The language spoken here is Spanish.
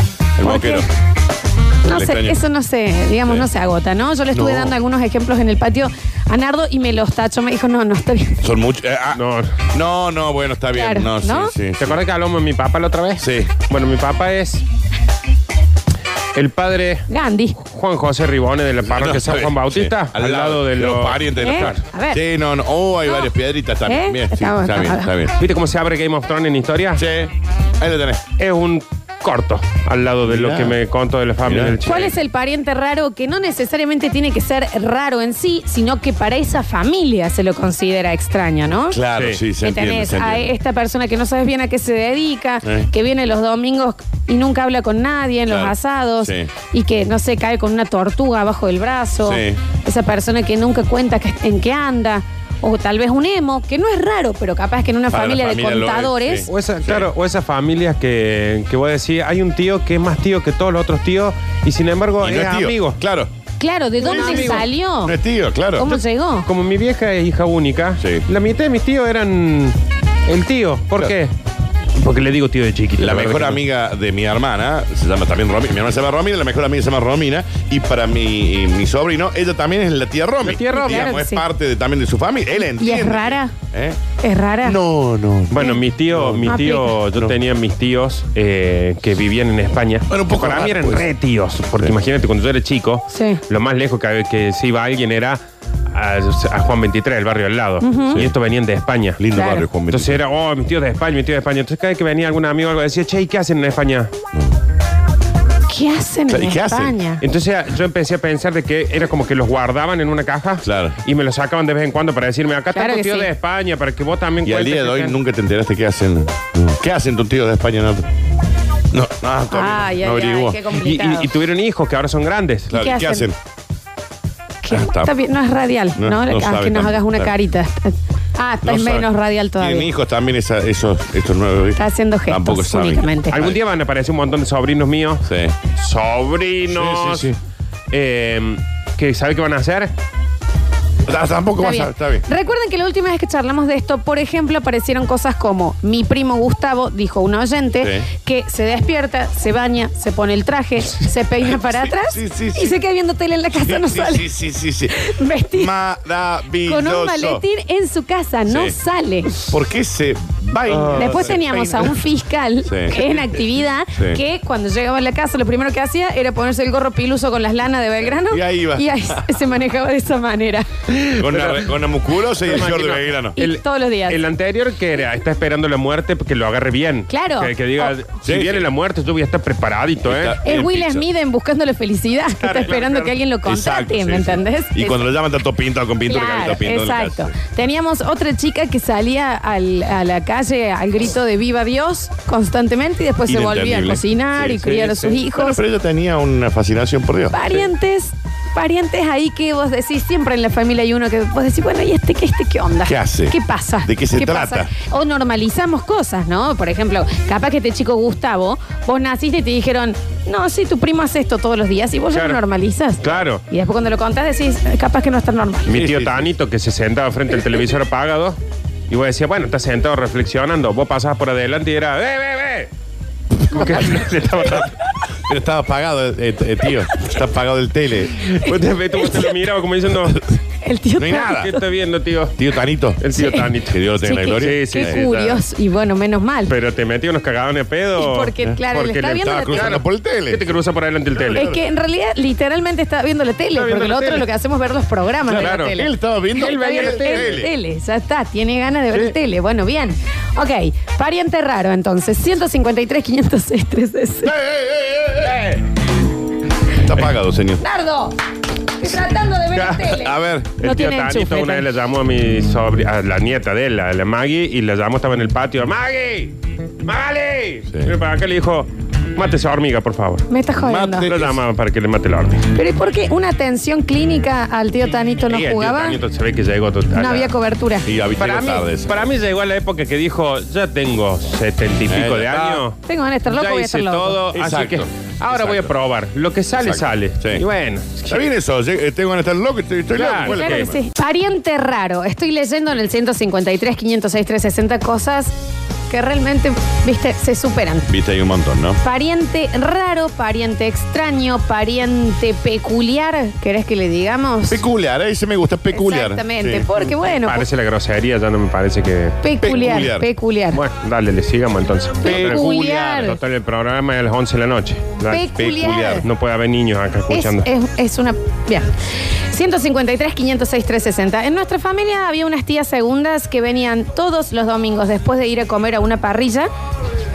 ¿Por qué? boquero. No El sé, extraño. eso no se, digamos, Sí. no se agota, ¿no? Yo le estuve No. dando algunos ejemplos en el patio a Nardo y me los tacho. Me dijo, no, no, está bien. Son muchos. eh, ah, no. No. no, bueno, está bien. Claro, no, sí, ¿no? sí, sí. ¿Te acuerdas que hablamos de mi papá la otra vez? Sí. Bueno, mi papá es el padre Gandhi. Juan José Ribone de la parroquia No, San sí, Juan Bautista, sí, al, lado, de los, los... parientes ¿Eh? de los A ver. Sí, no, no. Oh, hay No. varias piedritas también. ¿Eh? Bien, sí, Está bueno, está bien, está está bien. ¿Viste cómo se abre Game of Thrones en historia? Sí, ahí lo tenés. Es un corto al lado de Mirá. lo que me contó de la familia Mirá. del chico. ¿Cuál es el pariente raro que no necesariamente tiene que ser raro en sí, sino que para esa familia se lo considera extraño, ¿no? Claro, sí, Sí. se que entiende. tenés se a entiende. esta persona que no sabes bien a qué se dedica, Sí. que viene los domingos y nunca habla con nadie en los Claro, asados sí. y que no sé, cae con una tortuga abajo del brazo, Sí. esa persona que nunca cuenta que- en qué anda, o tal vez un emo, que no es raro, pero capaz que en una Para la familia, familia de lo es, contadores, sí. O esa, Claro, o esas familias que, que vos decís, hay un tío que es más tío que todos los otros tíos y sin embargo Y es, no es tío. amigo. Claro. claro, ¿de dónde amigo. salió? No es tío, claro. ¿Cómo llegó? Como mi vieja es hija única, Sí. la mitad de mis tíos eran el tío. ¿Por Claro. qué? Porque le digo tío de chiquito. La verdad mejor que no. amiga de mi hermana se llama también Romina. Mi hermana se llama Romina, la mejor amiga se llama Romina. Y para mi, mi sobrino, ella también es la tía Romi. La tía Romy. Digamos, Claro que es sí. parte de- también de su familia. Él entiende. rara? ¿Eh? ¿Es rara? No, no. Bueno, mi tío, mi no tío, yo tenía mis tíos eh, que vivían en España. Bueno, un poco Para raro, mí eran pues. re tíos, porque Sí. imagínate, cuando yo era chico, Sí. lo más lejos que, que se iba alguien era a, a Juan 23, el barrio al lado. Y estos venían de España. Lindo Claro. barrio, Juan Entonces era, oh, mis tíos de España, mis tíos de España. Entonces cada vez que venía algún amigo o algo decía, che, ¿y qué hacen en España? ¿Qué hacen en ¿Y qué hacen? España? Entonces eh, yo empecé a pensar de que era como que los guardaban en una caja Claro. y me los sacaban de vez en cuando para decirme, acá Claro está que tu tío sí. de España, para que vos también Y al cuentes día de que hoy sean". nunca te enteraste qué hacen. ¿Qué hacen tus tíos de España, Nardo? No, no, no, Ay, no ay, ay, averiguó. qué Y- y- complicado. y tuvieron hijos que ahora son grandes. Claro, ¿Y qué ¿Qué hacen? hacen? Que Ah, está. está bien, no es radial, No, ¿no? no Ah, sabe que nos tanto, hagas una claro. carita. Ah, está No en saben. menos radial todavía. Tienen hijos también esa- esos, estos nuevos. Está haciendo gestos Tampoco saben. únicamente. Algún día van a aparecer un montón de sobrinos míos. Sí. Sobrinos. Sí, sí, sí. eh, que sabe qué van a hacer. Ah, Tampoco Está vas a... bien. Está bien. Recuerden que la última vez que charlamos de esto, por ejemplo, aparecieron cosas como mi primo Gustavo, dijo un oyente, Sí. que se despierta, se baña, se pone el traje, se peina para Sí, atrás sí, sí, y sí. se queda viendo tele en la casa, no sí, sale. sí, sí, sí, sí. Vestido Maravilloso. con un maletín en su casa, no Sí. sale. ¿Por qué se baila? Después teníamos a un fiscal Ah. Sí. en actividad Sí. que cuando llegaba a la casa lo primero que hacía era ponerse el gorro piluso con las lanas de Belgrano Y ahí iba. y ahí se manejaba de esa manera. Con una, con una musculosa y el short de Imagino. Belgrano. Y todos los días. El anterior que era, está esperando la muerte porque lo agarre bien. Claro. Que, que diga, Oh. si Sí, viene sí. la muerte, yo voy a estar preparadito, ¿eh? Está- Es El Will piso. Smith en Buscando la Felicidad, que está Claro, esperando claro. que alguien lo Exacto, contrate, sí, ¿me sí. entendés? Y Es- cuando lo llaman tanto pintado con pintura, Claro, que pintura exacto. Teníamos otra chica que salía al- a la calle al grito de viva Dios constantemente y después Pues se volvía a Inentendible. cocinar Sí, y sí, criar a sí. sus hijos. Bueno, pero ella tenía una fascinación por Dios. parientes, parientes ahí que vos decís, siempre en la familia hay uno que vos decís, bueno, ¿y este qué, este qué onda? ¿Qué hace? ¿Qué pasa? ¿De qué se pasa? trata? O normalizamos cosas, ¿no? Por ejemplo, capaz que este chico Gustavo, vos naciste y te dijeron, no, sí, tu primo hace esto todos los días y vos ya Claro. lo normalizas. Claro. Y después cuando lo contás decís, "Eh, capaz que no está normal. Mi Sí, sí, tío sí. Tanito que se sentaba frente al televisor apagado. Y vos decías, bueno, estás sentado reflexionando. Vos pasabas por adelante y era, "Eh, ¡ve, ve, ve! Como que le estaba tratando. Pero estaba apagado, eh, eh, tío. Está apagado el tele. Vos te, vos te lo mirabas como diciendo, El tío No hay nada. ¿qué está viendo, tío? Tío Tanito. El tío Tanito. Que Dios lo tenga Sí, en la qué- gloria. Sí, sí, qué sí, curioso. Y bueno, menos mal. Pero te metió unos cagadones de pedo. ¿Eh? Y porque, claro, le está viendo estaba la tele. cruzando por el tele. ¿Qué te cruza por adelante el tele? es que en realidad literalmente está viendo la tele, Está viendo porque la lo otro tele. lo que hacemos es ver los programas de Claro. la tele. Él estaba viendo Él veía la el tele. tele. tele, ya está, tiene ganas de ver Sí. el tele. Bueno, bien. Ok, pariente raro entonces, 153, 506, 360. ¡Eh, eh, eh, eh, eh! Está apagado, señor. ¡Nardo! Estoy tratando de ver el tele. A ver. No el tío tiene Tanito enchufe, una vez Tan- le llamó a mi sobrina, a la nieta de él, a la Maggie, y la llamó, estaba en el patio. ¡Maggie! ¡Magali! Sí. Mira para acá le dijo, Mate esa hormiga, por favor. Me estás jodiendo. Mate. Lo llamaba para que le mate la hormiga. Pero ¿y por qué una atención clínica al tío Tanito no Y el tío jugaba? Tanito se ve que llegó total. No había cobertura. Y habité Para las mí, tardes. para mí llegó a la época que dijo, ya tengo setenta y pico Eh, de ya está. años. Tengo ganas de estar loco, ya voy a hice estar loco. todo, así Exacto. que ahora voy a Exacto. probar. Lo que sale, Exacto. sale. Sí. Y bueno, Está bien eso, eh, tengo ganas de estar loco, estoy, estoy Claro, loco. ¿cuál es el Claro que problema? sí. Pariente raro. Estoy leyendo en el 153, 506, 360 cosas que realmente, viste, se superan. Viste, hay un montón, ¿no? Pariente raro, pariente extraño, pariente peculiar, ¿querés que le digamos? Peculiar, ese me gusta, peculiar. Exactamente, Sí. porque bueno, parece la grosería, ya no me parece que... peculiar, peculiar. peculiar. Bueno, dale, le sigamos entonces. Peculiar. Total, el programa es a las 11 de la noche. Dale. Peculiar. No puede haber niños acá Es, escuchando. es- es una. Bien. 153, 506, 360. En nuestra familia había unas tías segundas que venían todos los domingos después de ir a comer a una parrilla